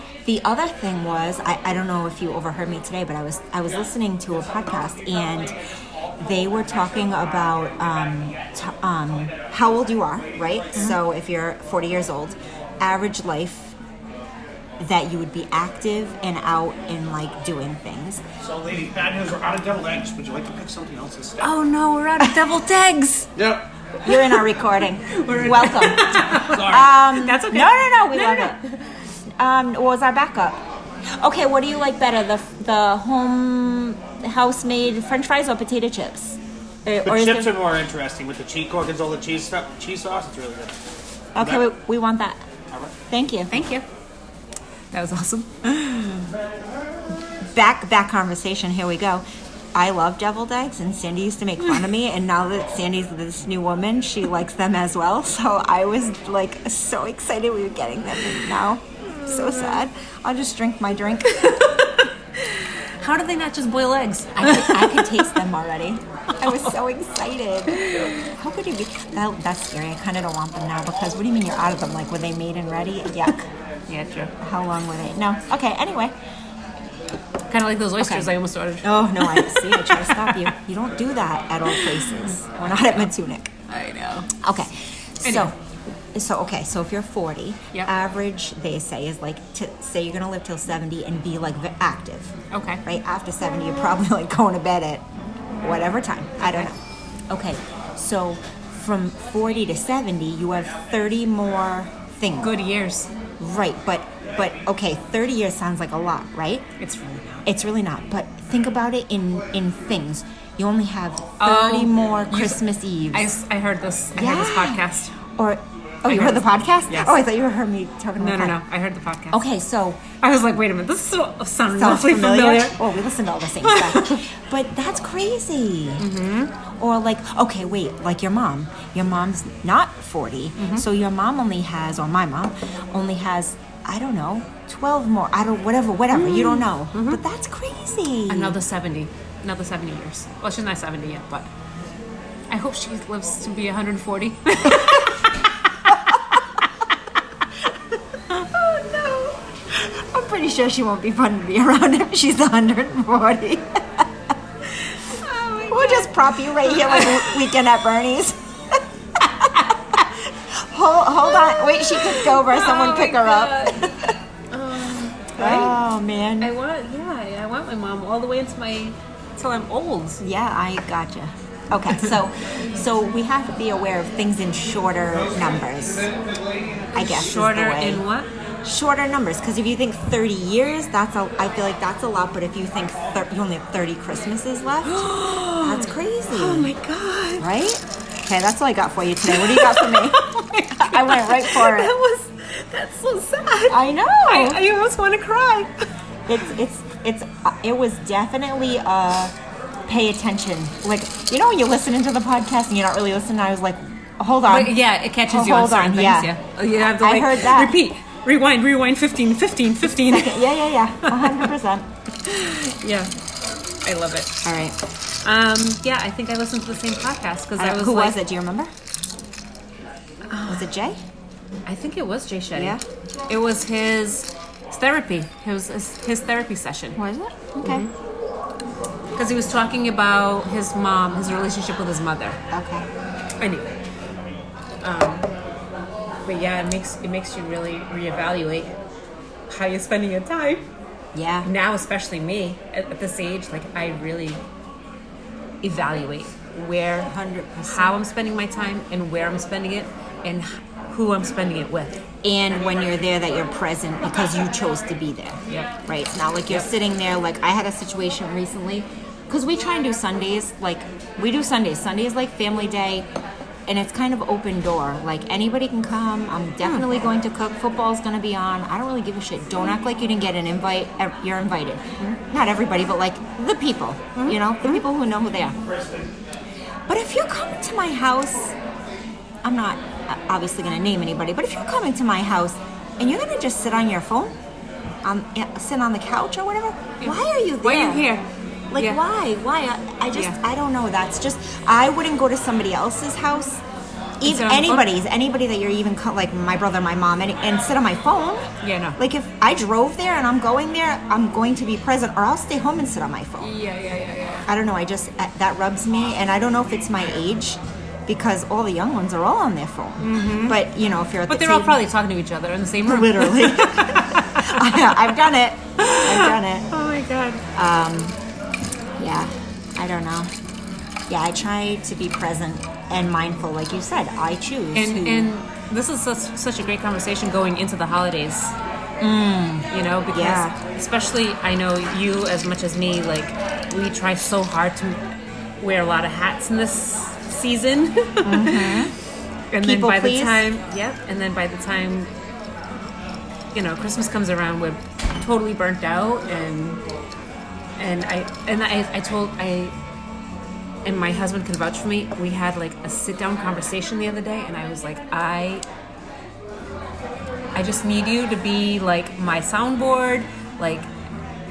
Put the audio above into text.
The other thing was, I, I don't know if you overheard me today, but I was I was listening to a podcast and they were talking about um, t- um, how old you are, right? So if you're 40 years old, average life that you would be active and out and like doing things. So, ladies, bad news, we're out of deviled eggs. Would you like to pick something else instead? Oh no, we're out of double tags. Yep. You're in our recording. Welcome. Sorry. Um, That's okay. No, no, no. We No, love no, it. Um, what was our backup? Okay, what do you like better, the the home house made French fries or potato chips? Uh, the or is chips there- are more interesting with the cheese gorgonzola cheese stu- cheese sauce. It's really good. okay, we, we want that. All right. Thank you. Thank you. That was awesome. Back back conversation. Here we go. I love deviled eggs, and Sandy used to make fun of me. And now that Sandy's this new woman, she likes them as well. So I was like so excited we were getting them, and now so sad. I'll just drink my drink. How do they not just boil eggs? I could, I could taste them already. I was so excited. How could you be? That, that's scary. I kind of don't want them now because what do you mean you're out of them? Like, were they made and ready? Yuck. Yeah, true. How long were they? No. Okay, anyway. Kind of like those oysters Okay. I almost ordered. Oh, no, I see. I try to stop you. You don't do that at all places. We're not at Matunic. I know. Okay. Anyway. So, so okay. So if you're 40, Yep. average they say is like to say you're gonna live till 70 and be like v- active. Okay. Right after 70, you're probably like going to bed at whatever time. I don't Okay. know. Okay. So from 40 to 70, you have 30 more things. Good years. Right. But but okay, 30 years sounds like a lot, right? It's really not. It's really not. But think about it in in things. You only have 30 Oh, more you- Christmas Eves. I, s- I heard this. I heard this Yeah. podcast. Or oh, you heard heard the it. podcast? Yes. Oh, I thought you heard me talking No, about no, that. no. I heard the podcast. Okay, so I was like, wait a minute. This is so sounds sounds awfully familiar. Mm. familiar. Well, we listen to all the same stuff, but that's crazy. Or like, okay, wait, like your mom. Your mom's not 40 so your mom only has, or my mom only has, I don't know, twelve more. I don't, whatever, whatever. You don't know, but that's crazy. Another seventy. Another seventy years. Well, she's not seventy yet, but I hope she lives to be one hundred and forty. I'm pretty sure she won't be fun to be around if she's 140. Oh, we'll just prop you right here like weekend at Bernie's. hold, hold on. Wait, she tipped over. Oh Someone pick her up. right? Oh man. Um, I want. Yeah, I want my mom all the way into my till I'm old. Yeah, I gotcha. Okay, so so we have to be aware of things in shorter numbers. I guess is the Shorter way. in what? shorter numbers because if you think 30 years that's a i feel like that's a lot but if you think thir- you only have 30 christmases left that's crazy Oh my god. right okay that's all i got for you today what do you got for me i went right for That it was that's so sad. i know I, I almost want to cry. it's it's it's uh, it was definitely uh pay attention like you know when you're listening to the podcast and you're not really listening i was like hold on But yeah, it catches Oh, you on hold certain on, things. yeah. Yeah. Oh, you have to, I like, heard that. Repeat. Rewind, rewind, 15, 15, 15. yeah yeah yeah 100% yeah. I love it. all right Um, yeah, I think I listened to the same podcast because I I don't- was Uh, who like, was it? Do you remember? was it Jay? I think it was Jay Shetty. Yeah? It was his therapy. It was his, his therapy session Was it? Okay. because he was talking about his mom, his relationship with his mother. Mm-hmm. Okay. Anyway. Um, but yeah, it makes it makes you really reevaluate how you're spending your time. Yeah. now especially me at, at this age like i really evaluate where 100%. how i'm spending my time and where i'm spending it and h- who i'm spending it with And when you're there, that you're present because you chose to be there. Yep. Right. It's not like you're sitting there. Like I had a situation recently, because we try and do Sundays. Like we do Sundays. Sundays like family day, and it's kind of open door. Like anybody can come. I'm definitely going to cook. Football's going to be on. I don't really give a shit. Don't act like you didn't get an invite. Ev- You're invited. Not everybody, but like the people. You know, the people who know who they are. But if you're coming to my house, I'm not uh, obviously going to name anybody, but if you're coming to my house and you're going to just sit on your phone, um, yeah, sit on the couch or whatever, why are you there? Why are you here? Like, Yeah. why? Why? I, I just, Yeah. I don't know. That's just, I wouldn't go to somebody else's house. sit Even on the phone? anybody's, anybody that you're even co- like my brother, my mom, and, and sit on my phone. Yeah, no. Like if I drove there and I'm going there, I'm going to be present, or I'll stay home and sit on my phone. yeah yeah yeah yeah I don't know. I just uh, that rubs me, and I don't know if it's my age because all the young ones are all on their phone. But you know, if you're Mm-hmm. but at the they're all table- probably talking to each other in the same room literally. I've done it. I've done it. oh my god Yeah, I don't know. Yeah, I try to be present and mindful, like you said. I choose. and to- and this is such, such a great conversation going into the holidays you know because Mm. Yeah. especially i know you as much as me like we try so hard to wear a lot of hats in this season and then People by please. the time yep and then by the time you know christmas comes around we're totally burnt out and and i and i, I told i and my husband can vouch for me. We had like a sit down conversation the other day, and I was like, I, I just need you to be like my soundboard, like